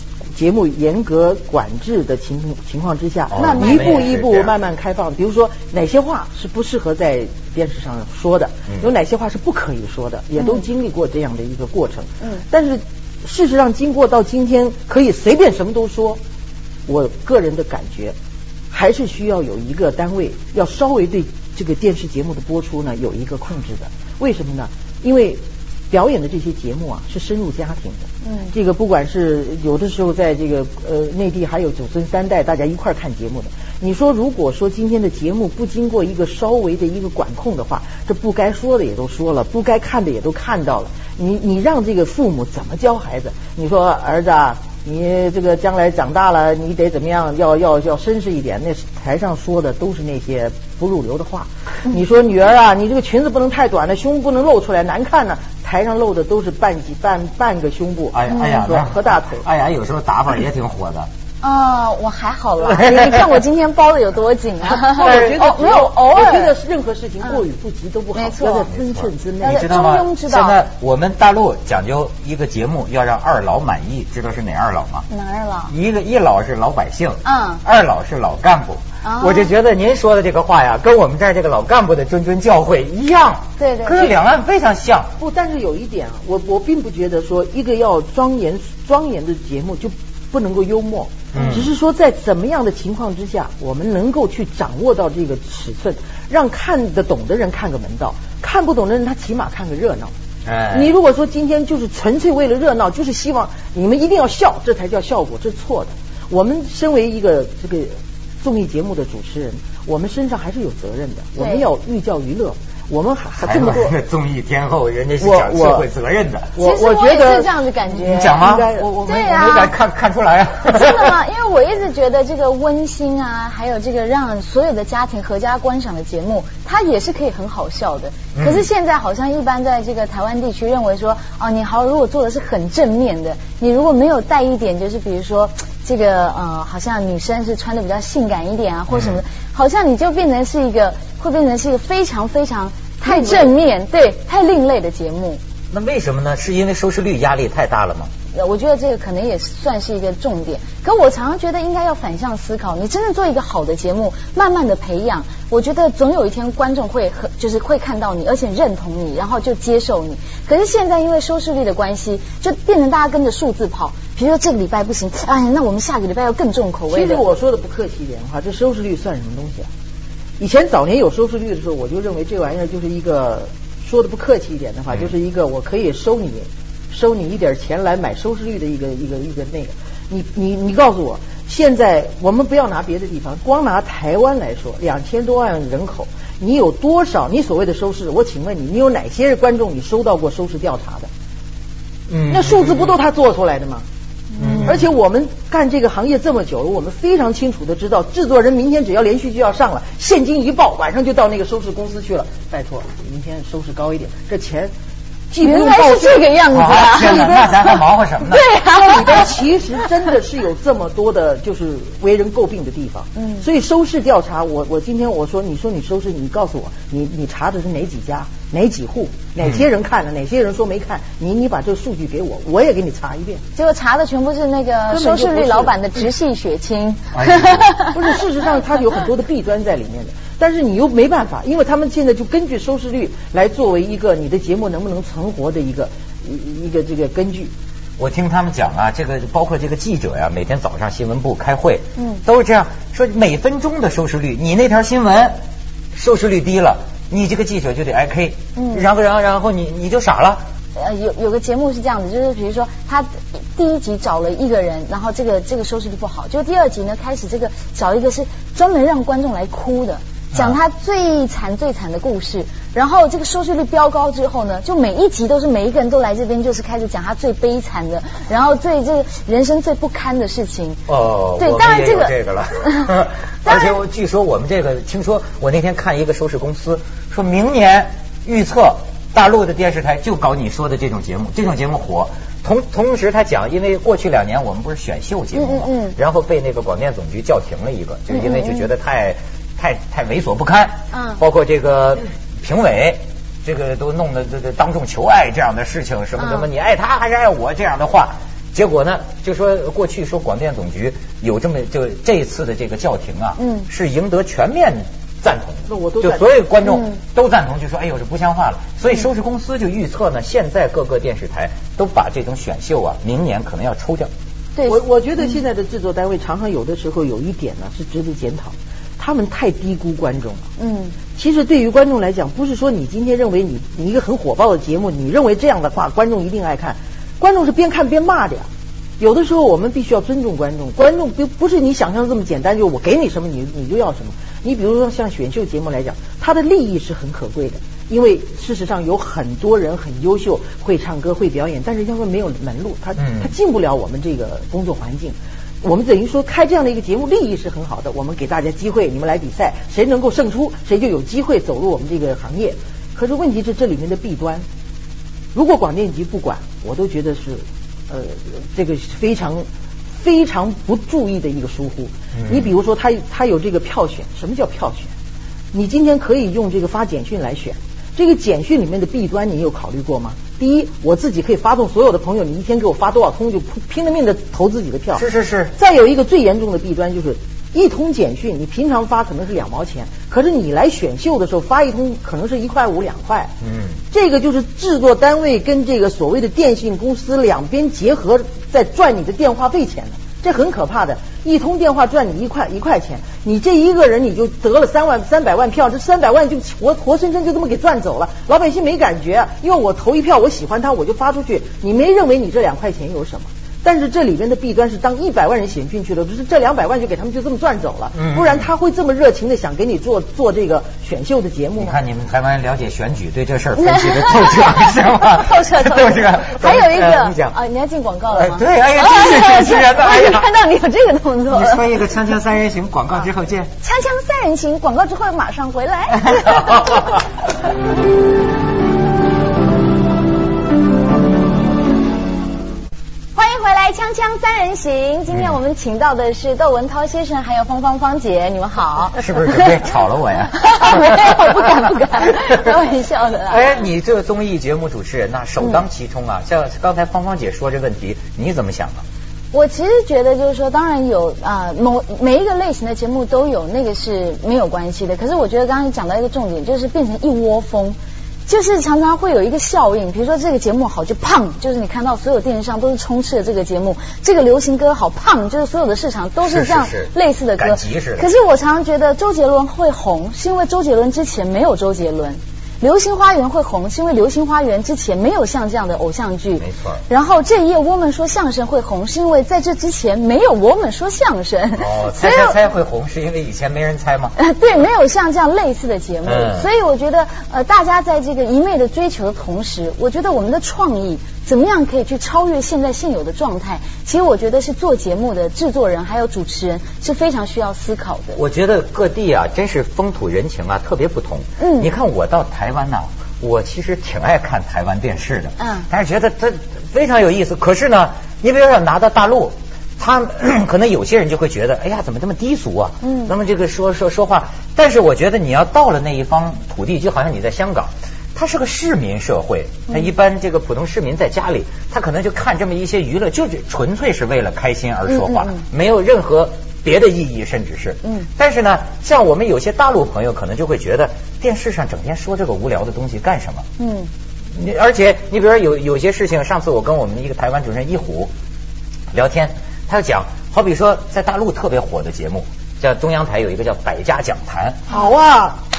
节目严格管制的情情况之下，哦那一步一步慢慢开放。比如说哪些话是不适合在电视上说的，嗯有哪些话是不可以说的，也都经历过这样的一个过程。嗯但是事实上，经过到今天可以随便什么都说，我个人的感觉，还是需要有一个单位要稍微对这个电视节目的播出呢有一个控制的。为什么呢？因为表演的这些节目啊是深入家庭的。这个不管是有的时候在这个呃内地还有祖孙三代大家一块儿看节目的。你说如果说今天的节目不经过一个稍微的一个管控的话，这不该说的也都说了，不该看的也都看到了。你你让这个父母怎么教孩子？你说儿子啊，你这个将来长大了，你得怎么样？要要要绅士一点。那台上说的都是那些不入流的话。你说女儿啊，你这个裙子不能太短了，胸不能露出来，难看呢。台上露的都是半几半半个胸部，哎呀哎呀，和和大腿。哎呀，有时候打扮也挺火的。啊，我还好了，你 你看我今天包的有多紧啊！我觉得哦没有偶尔，我觉得任何事情过与不及都不好，没错要在分寸之内你知道吗现在我们大陆讲究一个节目要让二老满意，知道是哪二老吗？哪二老？一个一老是老百姓，嗯二老是老干部。哦我就觉得您说的这个话呀，跟我们这儿这个老干部的谆谆教诲一样，对对可是两岸非常像。不，但是有一点啊，我我并不觉得说一个要庄严庄严的节目就不能够幽默，嗯只是说在怎么样的情况之下，我们能够去掌握到这个尺寸，让看得懂的人看个门道，看不懂的人他起码看个热闹。哎你如果说今天就是纯粹为了热闹，就是希望你们一定要笑，这才叫效果，这是错的。我们身为一个这个综艺节目的主持人，我们身上还是有责任的，我们要寓教于乐。我们还还还这么多有，综艺天后，人家是讲社会责任的。我其实我我觉得是这样的感觉。你讲吗？我我没对啊我没敢看看出来啊。真的吗？因为我一直觉得这个温馨啊，还有这个让所有的家庭合家观赏的节目，它也是可以很好笑的。嗯可是现在好像一般在这个台湾地区认为说，哦，你好，如果做的是很正面的，你如果没有带一点，就是比如说这个呃，好像女生是穿的比较性感一点啊，或什么的，好像你就变成是一个会变成是一个非常非常太正面，对，太另类的节目。那为什么呢？是因为收视率压力太大了吗？呃我觉得这个可能也算是一个重点。可我常常觉得应该要反向思考，你真正做一个好的节目，慢慢的培养，我觉得总有一天观众会很就是会看到你，而且认同你，然后就接受你。可是现在因为收视率的关系，就变成大家跟着数字跑。比如说这个礼拜不行，哎，那我们下个礼拜要更重口味的。其实我说的不客气一点的话，这收视率算什么东西啊？以前早年有收视率的时候，我就认为这玩意儿就是一个说的不客气一点的话，嗯就是一个我可以收你收你一点钱来买收视率的一个一个一个那个。你你你告诉我，现在我们不要拿别的地方，光拿台湾来说，两千多万人口，你有多少你所谓的收视？我请问你，你有哪些观众你收到过收视调查的？嗯那数字不都他做出来的吗？嗯而且我们干这个行业这么久了，我们非常清楚的知道，制作人明天只要连续剧要上了，现金一报，晚上就到那个收视公司去了。拜托，明天收视高一点，这钱原来是用报税这个样子啊啊！天哪那咱还忙活什么呢？对啊，里边其实真的是有这么多的，就是为人诟病的地方。嗯所以收视调查，我我今天我说，你说你收视，你告诉我，你你查的是哪几家、哪几户、哪些人看了，哪些人说没看，你你把这个数据给我，我也给你查一遍。结果查的全部是那个收视率老板的直系血亲。不是，事实上它有很多的弊端在里面的，但是你又没办法，因为他们现在就根据收视率来作为一个你的节目能不能存活的一个一一个这个根据。我听他们讲啊，这个包括这个记者呀、每天早上新闻部开会，嗯都是这样说，每分钟的收视率，你那条新闻收视率低了，你这个记者就得挨 K，嗯然后然后然后你你就傻了，呃，有有个节目是这样子，就是比如说他第一集找了一个人，然后这个这个收视率不好，就第二集呢开始这个找一个是专门让观众来哭的。讲他最惨最惨的故事，然后这个收视率飙高之后呢，就每一集都是每一个人都来这边，就是开始讲他最悲惨的，然后最这个人生最不堪的事情。哦，对当然这个有这个了 而且我据说我们这个，听说我那天看一个收视公司，说明年预测大陆的电视台就搞你说的这种节目，这种节目火。同同时，他讲，因为过去两年我们不是选秀节目嘛，嗯嗯嗯然后被那个广电总局叫停了一个，就因为就觉得太太太猥琐不堪，嗯。包括这个评委。这个都弄得这这当众求爱这样的事情，什么什么嗯。你爱他还是爱我这样的话，结果呢，就说过去说广电总局有这么就这一次的这个叫停啊，嗯。是赢得全面赞同，那我都就所有观众嗯。都赞同，就说哎呦这不像话了。所以收视公司就预测呢，现在各个电视台都把这种选秀啊，明年可能要抽掉。对，我我觉得现在的制作单位常常有的时候有一点呢是值得检讨，他们太低估观众了。嗯其实对于观众来讲，不是说你今天认为你你一个很火爆的节目，你认为这样的话观众一定爱看，观众是边看边骂的呀。有的时候我们必须要尊重观众，观众不不是你想象的这么简单，就我给你什么你你就要什么。你比如说像选秀节目来讲，它的利益是很可贵的，因为事实上有很多人很优秀，会唱歌会表演，但是因为没有门路，他嗯他进不了我们这个工作环境。我们等于说开这样的一个节目，利益是很好的。我们给大家机会，你们来比赛，谁能够胜出，谁就有机会走入我们这个行业。可是问题是这里面的弊端，如果广电局不管，我都觉得是呃这个非常非常不注意的一个疏忽。嗯你比如说他他有这个票选，什么叫票选？你今天可以用这个发简讯来选，这个简讯里面的弊端你有考虑过吗？第一，我自己可以发动所有的朋友，你一天给我发多少通，就拼了命的投自己的票。是是是再有一个最严重的弊端就是，一通简讯你平常发可能是两毛钱，可是你来选秀的时候发一通可能是一块五两块。嗯这个就是制作单位跟这个所谓的电信公司两边结合，在赚你的电话费钱的，这很可怕的。一通电话赚你一块一块钱，你这一个人你就得了三万三百万票，这三百万就活活生生就这么给赚走了，老百姓没感觉，因为我投一票我喜欢他，我就发出去，你没认为你这两块钱有什么？但是这里边的弊端是，当一百万人选进去了，就是这两百万就给他们就这么赚走了，嗯不然他会这么热情的想给你做做这个选秀的节目吗？你看你们台湾了解选举，对这事儿分析的透彻是吗？透彻透透彻。还有一个呃你讲啊，你要进广告了吗？哎对哎呀真是主持人的哎呀看到你有这个动作。你说一个《锵锵三人行》广告之后见。锵锵三人行，广告之后马上回来。来，《锵锵三人行》。今天我们请到的是窦文涛先生，还有芳芳芳姐，你们好。是不是准备炒了我呀 没有，不敢不敢，开玩笑的啦。哎，你这个综艺节目主持人呐，首当其冲啊！像刚才芳芳姐说这问题，你怎么想啊？我其实觉得就是说，当然有啊、某每一个类型的节目都有，那个是没有关系的。可是我觉得刚刚讲到一个重点，就是变成一窝蜂。就是常常会有一个效应，比如说这个节目好就胖，就是你看到所有电视上都是充斥着这个节目，这个流行歌好胖，就是所有的市场都是这样类似的歌。可是我常常觉得周杰伦会红，是因为周杰伦之前没有周杰伦。流星花园会红，是因为流星花园之前没有像这样的偶像剧。没错然后这一夜我们说相声会红，是因为在这之前没有我们说相声。哦，猜猜猜会红，是因为以前没人猜吗？呃，对，没有像这样类似的节目，嗯所以我觉得，呃，大家在这个一昧的追求的同时，我觉得我们的创意怎么样可以去超越现在现有的状态？其实我觉得是做节目的制作人还有主持人是非常需要思考的。我觉得各地啊，真是风土人情啊特别不同。嗯你看我到台湾呐、我其实挺爱看台湾电视的。嗯但是觉得它非常有意思。可是呢，你比如说拿到大陆。他 可能有些人就会觉得，哎呀，怎么这么低俗啊？嗯那么这个说说说话，但是我觉得你要到了那一方土地，就好像你在香港，它是个市民社会，他一般这个普通市民在家里，他可能就看这么一些娱乐，就是纯粹是为了开心而说话，没有任何别的意义，甚至是。嗯但是呢，像我们有些大陆朋友可能就会觉得，电视上整天说这个无聊的东西干什么？嗯你而且你比如说有有些事情，上次我跟我们一个台湾主持人一虎聊天，他就讲，好比说在大陆特别火的节目，叫中央台有一个叫《百家讲坛》，好啊，